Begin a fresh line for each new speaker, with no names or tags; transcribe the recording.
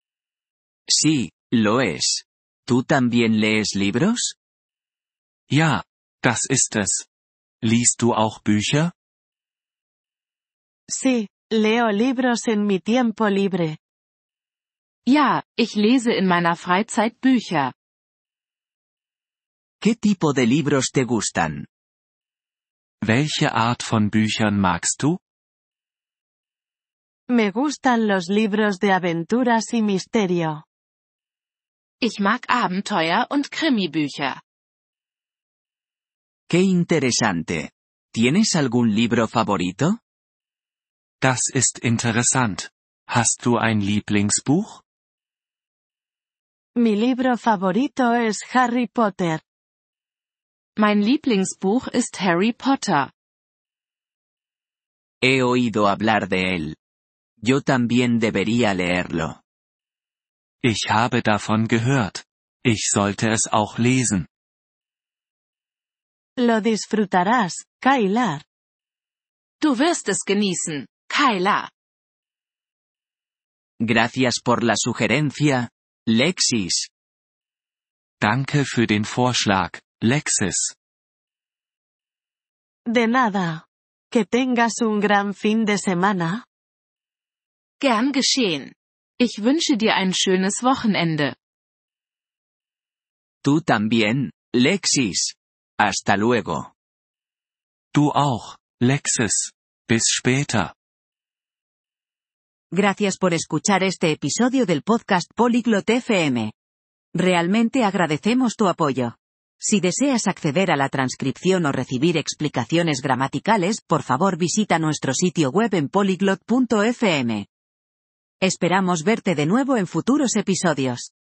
Sí, lo es. ¿Tú también lees libros?
Ja, das ist es. Liest du auch Bücher?
Sí, leo libros en mi tiempo libre.
Ja, ich lese in meiner Freizeit Bücher.
¿Qué tipo de libros te gustan?
Welche Art von Büchern magst du?
Me gustan los libros de aventuras y misterio.
Ich mag Abenteuer- und Krimibücher.
Qué interesante. ¿Tienes algún libro favorito?
Das ist interessant. Hast du ein Lieblingsbuch?
Mi libro favorito es Harry Potter.
Mein Lieblingsbuch ist Harry Potter.
He oído hablar de él. Yo también debería leerlo.
Ich habe davon gehört. Ich sollte es auch lesen.
Lo disfrutarás, Kylar.
Du wirst es genießen, Kyla.
Gracias por la sugerencia, Lexis.
Danke für den Vorschlag, Lexis.
De nada. Que tengas un gran fin de semana.
Gern geschehen. Ich wünsche dir ein schönes Wochenende.
Tú también, Lexis. Hasta luego.
Du auch, Lexis. Bis später.
Gracias por escuchar este episodio del podcast Polyglot FM. Realmente agradecemos tu apoyo. Si deseas acceder a la transcripción o recibir explicaciones gramaticales, por favor visita nuestro sitio web en polyglot.fm. Esperamos verte de nuevo en futuros episodios.